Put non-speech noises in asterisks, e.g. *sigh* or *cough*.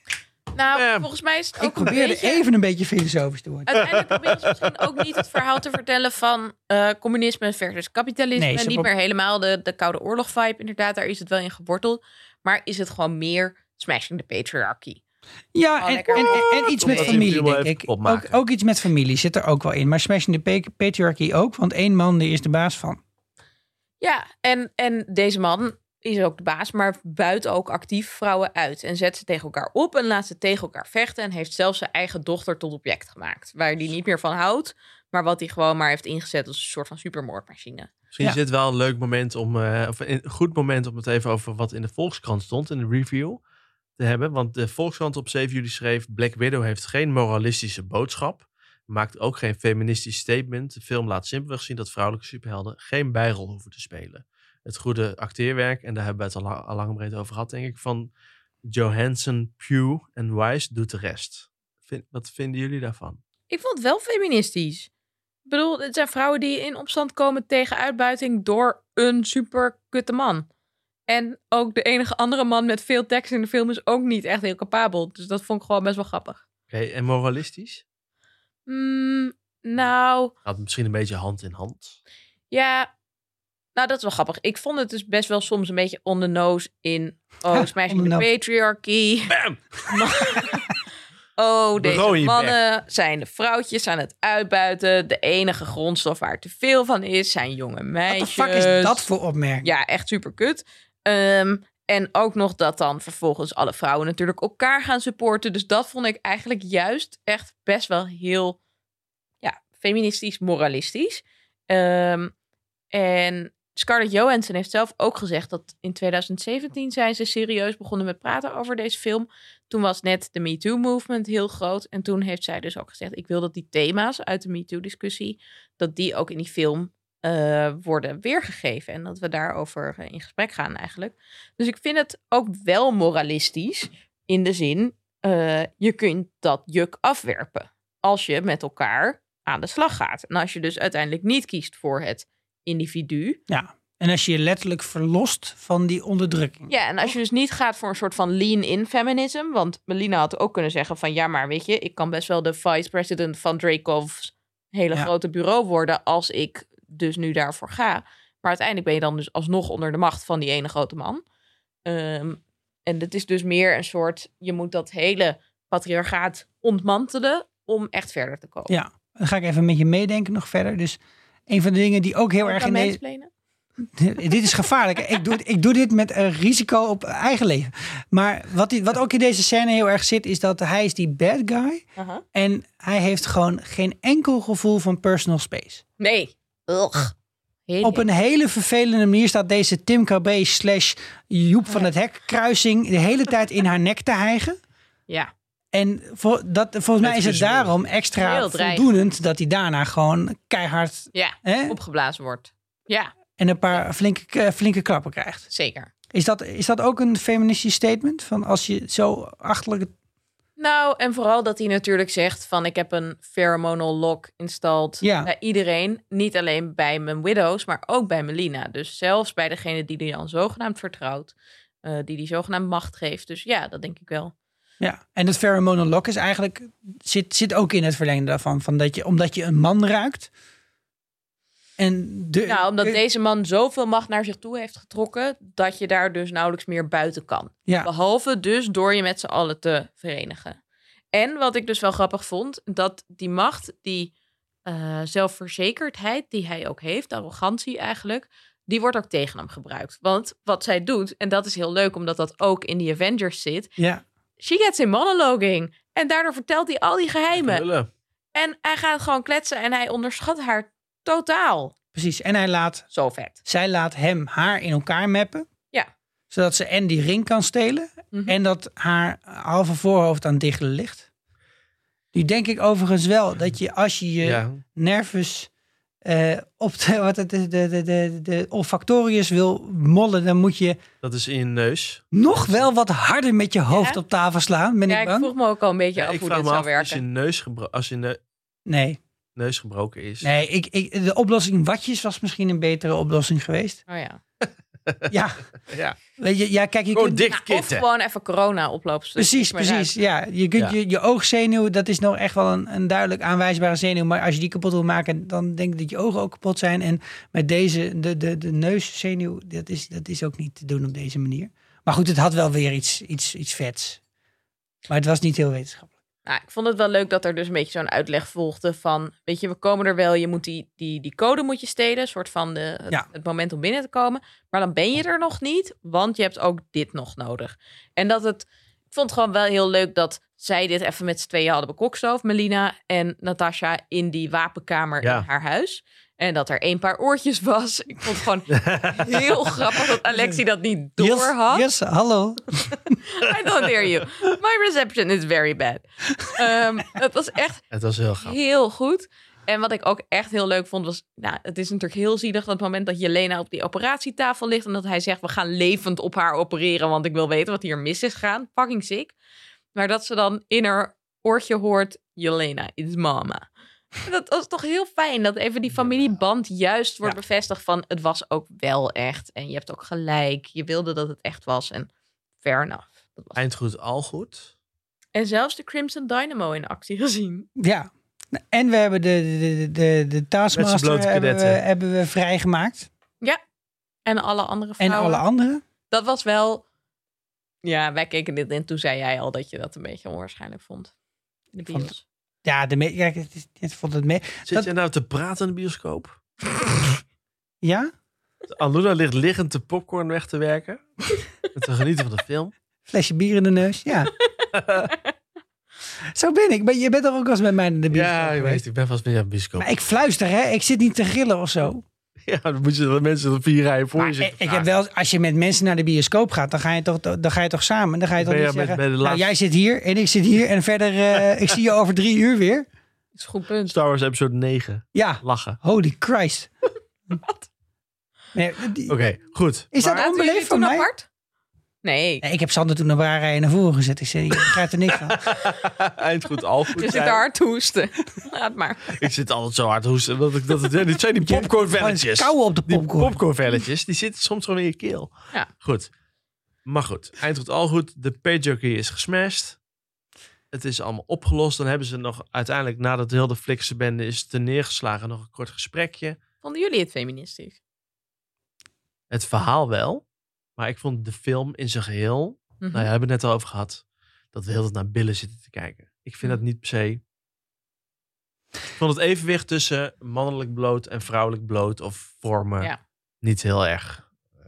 Nou, Eh, volgens mij is het ook Ik probeerde een beetje... even een beetje filosofisch te worden. Uiteindelijk proberen ze misschien ook niet het verhaal te vertellen van eh, communisme versus kapitalisme. Nee, ze niet pro- meer helemaal de, de Koude Oorlog vibe. Inderdaad, daar is het wel in geworteld. Maar is het gewoon meer smashing the patriarchy. Ja, Oh, en, lekker. en, en- en iets met Omdat familie, hij het helemaal denk ik. even Ook, opmaken. ook iets met familie zit er ook wel in. Maar Smashing the Pa- Patriarchy ook, want één man die is de baas van. Ja, en, en deze man is ook de baas, maar buit ook actief vrouwen uit en zet ze tegen elkaar op en laat ze tegen elkaar vechten en heeft zelfs zijn eigen dochter tot object gemaakt, waar die niet meer van houdt, maar wat hij gewoon maar heeft ingezet als een soort van supermoordmachine. Misschien Ja. is dit wel een leuk moment om, eh, of een goed moment om het even over wat in de Volkskrant stond, in de review, te hebben. Want de Volkskrant op 7 juli schreef, Black Widow heeft geen moralistische boodschap, maakt ook geen feministisch statement. De film laat simpelweg zien dat vrouwelijke superhelden geen bijrol hoeven te spelen. Het goede acteerwerk, en daar hebben we het al, la- al lang en breed over gehad, denk ik, van Johansson, Pugh en Wise doet de rest. Vind- wat vinden jullie daarvan? Ik vond het wel feministisch. Ik bedoel, het zijn vrouwen die in opstand komen tegen uitbuiting door een super kutte man. En ook de enige andere man met veel tekst in de film is ook niet echt heel capabel. Dus dat vond ik gewoon best wel grappig. Oké, en moralistisch? Mm, nou, Gaat misschien een beetje hand in hand. ja. Nou, dat is wel grappig. Ik vond het dus best wel soms een beetje on the nose in... Oh, Ha, smashing *laughs* on the the nose. patriarchy. *laughs* Bam! Oh, Rooi deze in mannen zijn de vrouwtjes aan het uitbuiten. De enige grondstof waar te veel van is, zijn jonge Wat de meisjes. fuck is dat voor opmerking? Ja, echt super kut. en ook nog dat dan vervolgens alle vrouwen natuurlijk elkaar gaan supporten. Dus dat vond ik eigenlijk juist echt best wel heel ja, feministisch, moralistisch. Ehm, en Scarlett Johansson heeft zelf ook gezegd dat in 2017 zijn ze serieus begonnen met praten over deze film. Toen was net de MeToo-movement heel groot. En toen heeft zij dus ook gezegd, ik wil dat die thema's uit de MeToo-discussie, dat die ook in die film eh, worden weergegeven. En dat we daarover eh, in gesprek gaan eigenlijk. Dus ik vind het ook wel moralistisch. In de zin, eh, je kunt dat juk afwerpen. Als je met elkaar aan de slag gaat. En als je dus uiteindelijk niet kiest voor het individu. En als je je letterlijk verlost van die onderdrukking. Ja, en als je dus niet gaat voor een soort van lean-in feminism. Want Melina had ook kunnen zeggen van... ja, maar weet je, ik kan best wel de vice-president van Dracov's... hele Ja. grote bureau worden als ik dus nu daarvoor ga. Maar uiteindelijk ben je dan dus alsnog onder de macht van die ene grote man. Ehm, en het is dus meer een soort... je moet dat hele patriarchaat ontmantelen om echt verder te komen. Ja, Dan ga ik even met je meedenken nog verder. Dus een van de dingen die ook heel Kan ik erg dan in deze... mansplainen? *laughs* dit is gevaarlijk. hè? ik, doe, ik doe dit met eh, risico op eigen leven. Maar wat, die, wat ook in deze scène heel erg zit, is dat hij is die bad guy. Aha. En hij heeft gewoon geen enkel gevoel van personal space. Nee. Ugh. Heel Op een hele vervelende manier staat deze Tim KB slash Joep van het Hek kruising de hele tijd in haar nek te hijgen. Ja. En vol- dat, volgens mij Het is het visueel. daarom Heel extra dreigend. voldoenend dat hij daarna gewoon keihard ja, hè, opgeblazen wordt. Ja, en een paar flinke, eh, flinke klappen krijgt. zeker. Is dat, is dat ook een feministisch statement? Van als je zo achterlijk. Nou, en vooral dat hij natuurlijk zegt van ik heb een pheromonal lock installed Ja. bij iedereen. Niet alleen bij mijn widows, maar ook bij Melina. Dus zelfs bij degene die hij dan zogenaamd vertrouwt. eh, die die zogenaamd macht geeft. Dus ja, dat denk ik wel. Ja. En dat pheromonal lock is eigenlijk. Zit, zit ook in het verlengde daarvan. Van dat je, omdat je een man raakt. En de, nou, omdat eh, deze man zoveel macht naar zich toe heeft getrokken... dat je daar dus nauwelijks meer buiten kan. Ja. Behalve dus door je met z'n allen te verenigen. En wat ik dus wel grappig vond, dat die macht, die eh, zelfverzekerdheid die hij ook heeft, de arrogantie eigenlijk, die wordt ook tegen hem gebruikt. Want wat zij doet, en dat is heel leuk omdat dat ook in die Avengers zit, Ja. she gets in monologuing. En daardoor vertelt hij al die geheimen. Lullen. En hij gaat gewoon kletsen en hij onderschat haar totaal. Precies. En hij laat, Zo vet. zij laat hem haar in elkaar mappen. Ja. Zodat ze en die ring kan stelen. Mhm. En dat haar halve voorhoofd aan het diggelen ligt. Nu denk ik overigens wel dat je als je je Ja. nervus eh, op de, *laughs* wat het, is, de, de, de, de olfactorius wil mollen, dan moet je Dat is in je neus. nog wel wat harder met je hoofd Ja? op tafel slaan. Ben Ja, ik ik bang? vroeg me ook al een beetje Ja, af ik hoe vraag dit me zou af, als je, werken. neus gebro- als je ne- Nee, neus gebroken is. nee ik, ik, de oplossing watjes was misschien een betere oplossing geweest. Oh ja. *laughs* ja, Ja. weet je, ja, kijk, je Gewoon kunt... dik Nou, of kitten. gewoon even corona oplopen. zodat je Precies, niks meer ruikt. precies. Ja, je kunt Ja. Je, je oogzenuw, dat is nog echt wel een, een duidelijk aanwijsbare zenuw. Maar als je die kapot wil maken, dan denk ik dat je ogen ook kapot zijn. En met deze, de, de, de neuszenuw, dat is, dat is ook niet te doen op deze manier. Maar goed, het had wel weer iets, iets, iets vets. Maar het was niet heel wetenschappelijk. Nou, ik vond het wel leuk dat er dus een beetje zo'n uitleg volgde van, weet je, we komen er wel, je moet die, die, die code moet je stelen, een soort van de, het, Ja. het moment om binnen te komen. Maar dan ben je er nog niet, want je hebt ook dit nog nodig. En dat het, ik vond het gewoon wel heel leuk dat zij dit even met z'n tweeën hadden bekokstoofd, Melina en Natasha, in die wapenkamer Ja. in haar huis. En dat er een paar oortjes was. Ik vond het gewoon *laughs* *laughs* heel grappig dat Alexi dat niet door had. Yes, yes, hallo. I don't hear you. My reception is very bad. Ehm, het was echt Het was heel grappig. heel goed. En wat ik ook echt heel leuk vond was... Nou, het is natuurlijk heel zielig dat het moment dat Jelena op die operatietafel ligt... en dat hij zegt, we gaan levend op haar opereren... want ik wil weten wat hier mis is gegaan. Fucking sick. Maar dat ze dan in haar oortje hoort... Jelena is mama. En Dat was toch heel fijn dat even die familieband juist wordt Ja. bevestigd van... het was ook wel echt en je hebt ook gelijk. Je wilde dat het echt was en fair enough. Dat was... Eindgoed, al goed. En zelfs de Crimson Dynamo in actie gezien. Ja. Nou, En we hebben de, de, de, de, de Taskmaster blote hebben we, kadetten. hebben we vrijgemaakt. En alle andere En vrouwen. alle anderen. dat was wel. Ja, wij keken dit in. Toen zei jij al dat je dat een beetje onwaarschijnlijk vond. De vond- Beatles. Ja, de me- kijk, het is, het vond het mee. Zit Dat- jij nou te praten in de bioscoop? Ja? Aluna ligt liggend de popcorn weg te werken. *laughs* En te genieten van de film. Flesje bier in de neus, *laughs* ja. Zo ben ik. Maar je bent toch ook wel eens met mij in de bioscoop Ja, ik geweest? weet, ik ben vast meer in de bioscoop. Maar ik fluister, hè. Ik zit niet te gillen of zo. *laughs* Ja, dan moet je de mensen er vier rijen voor Maar je ik, zitten ik heb vragen. wel, als je met mensen naar de bioscoop gaat, dan ga je toch, dan ga je toch samen. Dan ga je Ben toch niet je met- zeggen, bij de nou, laatste- jij zit hier en ik zit hier en verder, *laughs* eh, ik zie je over drie uur weer. Dat is een goed punt. Star Wars episode 9. Ja, Lachen. holy *laughs* Christ. Nee, die- Oké, goed. *laughs* Is dat Maar- Zaten jullie onbeleefd van toen mij? apart? Nee. Nee, ik heb Sander toen naar waar rijden naar voren gezet. Ik zei, je begrijpt er *laughs* niks van. Eindgoed, al goed. Je zit zijn. daar te *laughs* hoesten. Laat maar. Ik zit altijd zo hard te hoesten. Dat ik, dat het, ja, dit zijn die Je- popcornvelletjes. Gewoon kauwen op de Die popcorn. popcornvelletjes, die zitten soms gewoon in je keel. Ja. Goed. Maar goed, eindgoed al goed. De pagejockey is gesmashed. Het is allemaal opgelost. Dan hebben ze nog uiteindelijk, nadat heel de flikse bende is te neergeslagen, nog een kort gesprekje. Vonden jullie het feministisch? Het verhaal wel. Maar ik vond de film in zijn geheel Mhm. Nou ja, we hebben het net al over gehad. Dat we heel de tijd naar billen zitten te kijken. Ik vind dat niet per se. Ik vond het evenwicht tussen mannelijk bloot en vrouwelijk bloot of vormen Ja. niet heel erg.